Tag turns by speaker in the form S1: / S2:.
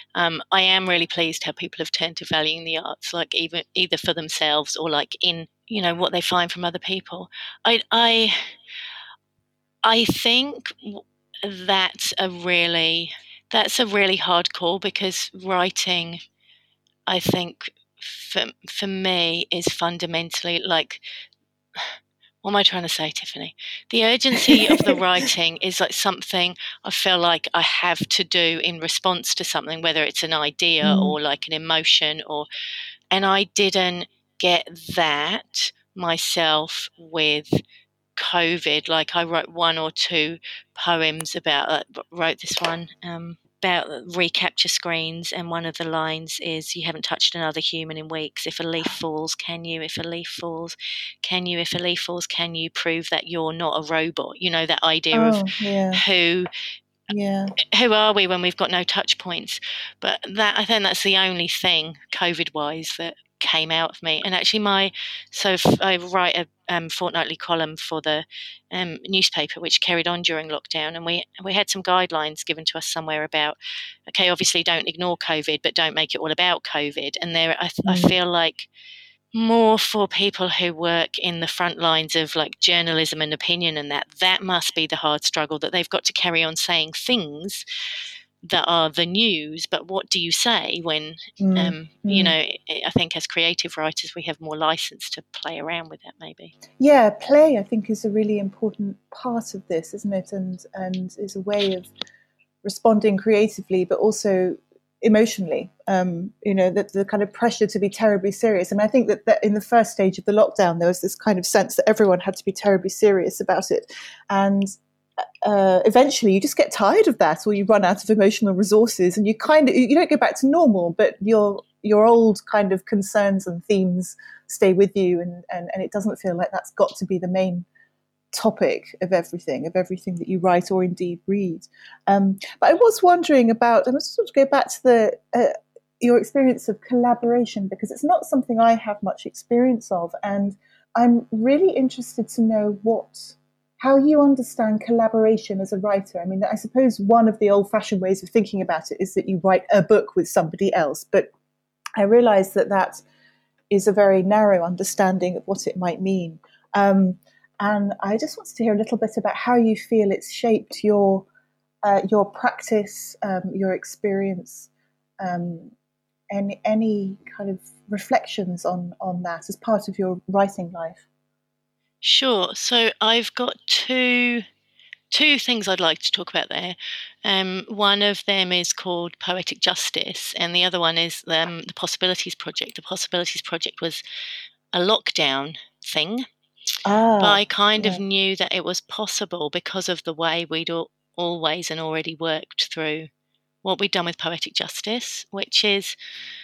S1: um, I am really pleased how people have turned to valuing the arts, like even either for themselves or like in, you know, what they find from other people. I, I, I think that's a really that's a really hard call because writing, I think, for for me is fundamentally like. What am I trying to say, Tiffany? The urgency of the writing is like something I feel like I have to do in response to something, whether it's an idea
S2: Mm.
S1: or like an emotion, or and I didn't get that myself with COVID. Like I wrote one or two poems about uh, wrote this one um, about reCAPTCHA screens, and one of the lines is, "You haven't touched another human in weeks. If a leaf ah. falls, can you? If a leaf falls, can you? If a leaf falls, can you prove that you're not a robot? You know that idea of
S2: Oh, yeah,
S1: who
S2: yeah.
S1: who are we when we've got no touch points? But that I think that's the only thing COVID wise that came out of me. And actually, my so I write a um, fortnightly column for the um, newspaper, which carried on during lockdown, and we we had some guidelines given to us somewhere about okay, obviously don't ignore COVID, but don't make it all about COVID. And there, I, I
S2: Mm.
S1: feel like more for people who work in the front lines of like journalism and opinion and that that must be the hard struggle that they've got to carry on saying things that are the news but what do you say when
S2: Mm,
S1: um, you
S2: mm.
S1: know i I think as creative writers we have more license to play around with that maybe
S2: Yeah, play I think is a really important part of this, isn't it? And and is a way of responding creatively, but also emotionally. Um, you know, that the kind of pressure to be terribly serious. And I think that, that in the first stage of the lockdown, there was this kind of sense that everyone had to be terribly serious about it, and uh, eventually you just get tired of that, or you run out of emotional resources, and you kind of you don't go back to normal, but your your old kind of concerns and themes stay with you, and, and and it doesn't feel like that's got to be the main topic of everything, of everything that you write or indeed read. Um, but I was wondering about, and let's sort of go back to the uh, your experience of collaboration because it's not something I have much experience of, and I'm really interested to know what how you understand collaboration as a writer. I mean, I suppose one of the old-fashioned ways of thinking about it is that you write a book with somebody else, but I realise that that is a very narrow understanding of what it might mean. Um, and I just wanted to hear a little bit about how you feel it's shaped your uh, your practice, um, your experience, um, any any kind of reflections on on that as part of your writing life.
S1: Sure. So I've got two two things I'd like to talk about there. Um, one of them is called Poetic Justice, and the other one is um, the Possibilities Project. The Possibilities Project was a lockdown thing, ah, but I kind yeah. of knew that it was possible because of the way we'd all, always and already worked through what we'd done with Poetic Justice, which is